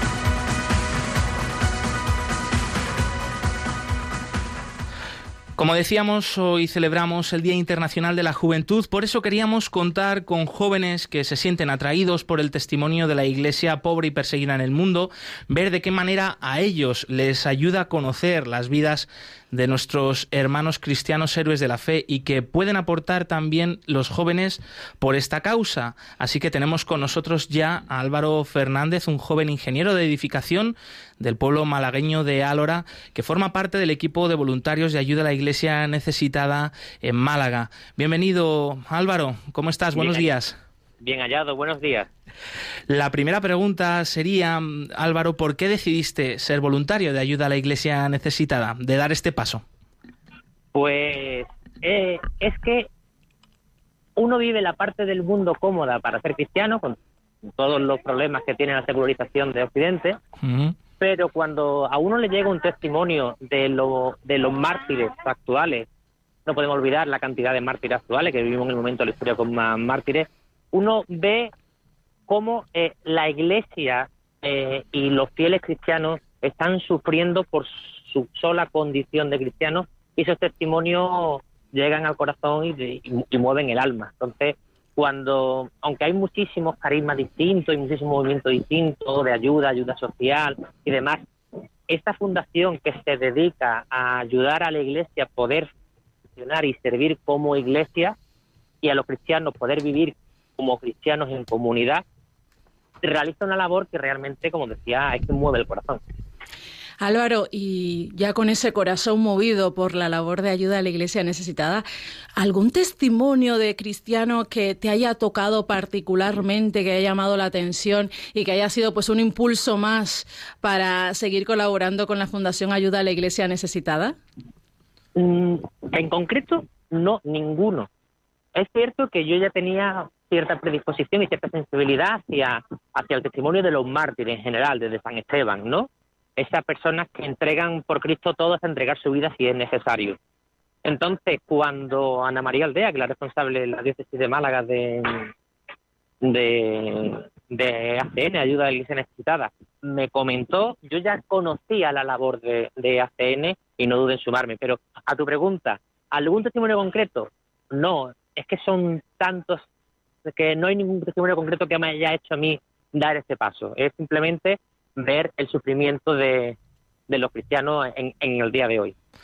Como decíamos, hoy celebramos el Día Internacional de la Juventud, por eso queríamos contar con jóvenes que se sienten atraídos por el testimonio de la Iglesia pobre y perseguida en el mundo, ver de qué manera a ellos les ayuda a conocer las vidas de nuestros hermanos cristianos héroes de la fe y que pueden aportar también los jóvenes por esta causa. Así que tenemos con nosotros ya a Álvaro Fernández, un joven ingeniero de edificación del pueblo malagueño de Álora, que forma parte del equipo de voluntarios de ayuda a la Iglesia necesitada en Málaga. Bienvenido, Álvaro. ¿Cómo estás? Buenos días. Bien hallado, buenos días. La primera pregunta sería, Álvaro, ¿por qué decidiste ser voluntario de ayuda a la iglesia necesitada, de dar este paso? Pues eh, es que uno vive la parte del mundo cómoda para ser cristiano, con todos los problemas que tiene la secularización de Occidente, pero cuando a uno le llega un testimonio de, lo, de los mártires actuales, no podemos olvidar la cantidad de mártires actuales, que vivimos en el momento de la historia con más mártires, uno ve cómo eh, la Iglesia eh, y los fieles cristianos están sufriendo por su sola condición de cristianos y esos testimonios llegan al corazón y, y mueven el alma. Entonces, cuando, aunque hay muchísimos carismas distintos y muchísimos movimientos distintos de ayuda, ayuda social y demás, esta fundación que se dedica a ayudar a la iglesia a poder funcionar y servir como iglesia y a los cristianos poder vivir como cristianos en comunidad, realiza una labor que realmente, como decía, es que mueve el corazón. Álvaro, y ya con ese corazón movido por la labor de ayuda a la iglesia necesitada, ¿algún testimonio de cristiano que te haya tocado particularmente, que haya llamado la atención y que haya sido pues un impulso más para seguir colaborando con la Fundación Ayuda a la Iglesia Necesitada? Mm, en concreto, no, ninguno. Es cierto que yo ya tenía cierta predisposición y cierta sensibilidad hacia, hacia el testimonio de los mártires en general, desde San Esteban, ¿no? Esas personas que entregan por Cristo todo hasta entregar su vida si es necesario. Entonces, cuando Ana María Aldea, que es la responsable de la diócesis de Málaga de, de, de ACN, Ayuda la Iglesia Necesitada, me comentó, yo ya conocía la labor de, de ACN y no dude en sumarme, pero a tu pregunta, ¿algún testimonio concreto? No, es que son tantos que no hay ningún testimonio concreto que me haya hecho a mí dar este paso. Es simplemente ver el sufrimiento de, los cristianos en, el día de hoy.